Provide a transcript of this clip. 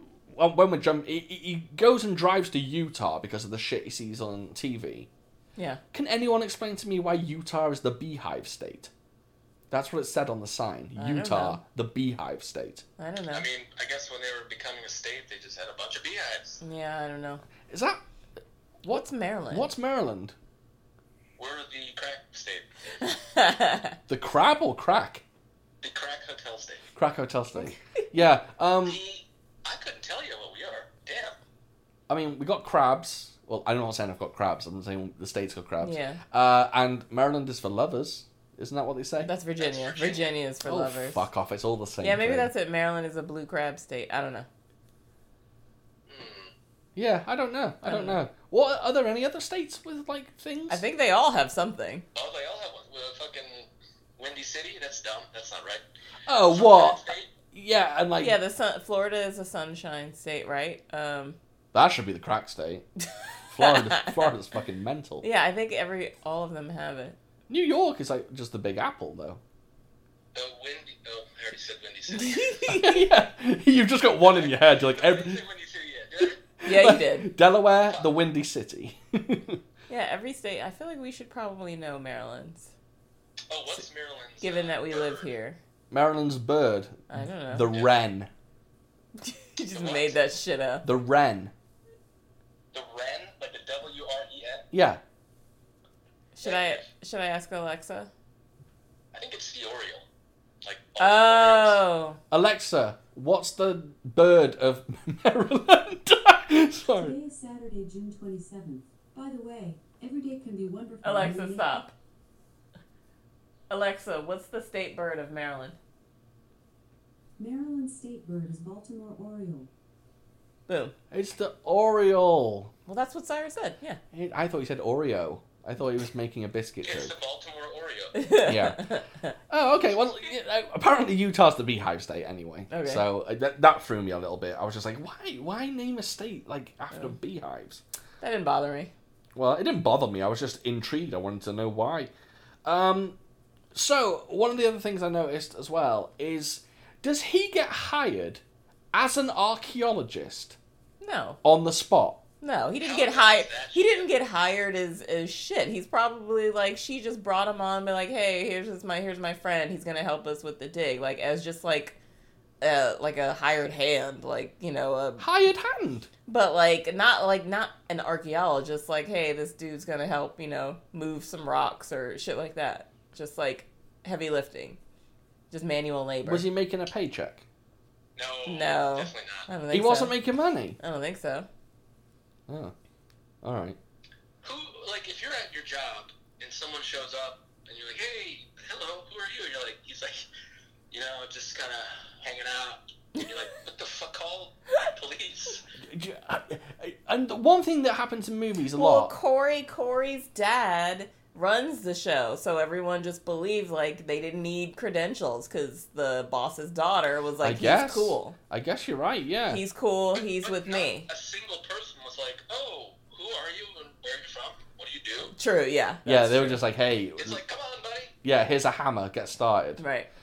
when when we're jump, he, he- he goes and drives to Utah because of the shit he sees on TV. Yeah. Can anyone explain to me why Utah is the beehive state? That's what it said on the sign. I don't Utah, know. the beehive state. I don't know. I mean, I guess when they were becoming a state, they just had a bunch of beehives. Yeah, I don't know. Is that What's Maryland? what's Maryland? We're the crack state. The crab or crack? The crack hotel state. Crack hotel state. yeah. Mm. Um. We, I couldn't tell you what we are. Damn. I mean, we got crabs. Well, I'm not saying I've got crabs. I'm saying the state's got crabs. Yeah. Uh, and Maryland is for lovers. Isn't that what they say? That's Virginia. That's Virginia. Virginia is for oh, lovers. fuck off. It's all the same. Yeah, maybe thing. that's it. Maryland is a blue crab state. I don't know. Hmm. Yeah, I don't know. I, don't don't know. What are there any other states with like things? Uh, I think they all have something. Oh, they all have one. Well, fucking Windy City? That's dumb. That's not right. Oh, Some what? crack state? Yeah, and like Yeah, the sun, Florida is a sunshine state, right? Um, that should be the crack state. Florida, Florida's fucking mental. yeah, I think every all of them have it. New York is like just the Big Apple, though. The Windy. Oh, I already said Windy City. yeah, you've just got one in your head. You're like, I didn't every... say Windy City yet, did I? yeah, you did. Delaware, the Windy City. Yeah, every state. I feel like we should probably know Maryland's, Oh, what's Maryland's? given uh, that we live bird? here. Maryland's bird, I don't know. the wren. you just made that shit up. The wren. The Wren, like the W R E N. Yeah, Should I should I ask Alexa? I think it's the Oriole. Like. all Oh, Alexa, what's the bird of Maryland? Sorry. Today is Saturday, June 27th. By the way, every day can be wonderful. Alexa, Really? stop. Aalexa, what's the state bird of Maryland? Maryland state bird is Baltimore Oriole. Boom. It's the Oriole. Well, that's what Cyrus said. Yeah. It- I thought he said Oreo. I thought he was making a biscuit birds. It's joke. the Baltimore Oriole. Yeah. Oh, okay. Well, yeah, apparently Utah's the beehive state anyway. Okay. So uh, that, that threw me a little bit. I was just like, why? Why name a state like after Yeah. beehives? that didn't bother me. Well, it didn't bother me. I was just intrigued. I wanted to know why. Um, so one of the other things I noticed as well is, does he get hired as an archaeologist No, on the spot? no, he didn't How get is hired. that He didn't get hired as as shit. He's probably like she just brought him on, and be like, hey, here's this my here's my friend. He's gonna help us with the dig, like as just like uh, like a hired hand, like you know, a, Hired hand. but like not like not an archaeologist. Like, hey, this dude's gonna help you know move some rocks or shit like that. Just like heavy lifting, just manual labor. Was he making a paycheck? No, No. definitely I not. don't think He so. wasn't making money. I don't think so. Oh. All right. Who, like, if you're at your job and someone shows up and you're like, hey, hello, who are you? And you're like, he's like, you know, just kind of hanging out. And you're like, what the fuck? Call police. uh, And one thing that happens in movies a Well, lot. Corey, Corey's dad runs the show, so everyone just believed like they didn't need credentials because the boss's daughter was I like, guess. he's cool. I guess you're right. Yeah. He's cool. He's But with not me. A single person was like, oh, who are you and where are you from? What do you do? True. Yeah. yeah. that's They were just like, hey, It's like, come on, buddy. yeah. Here's a hammer. Get started. true. right.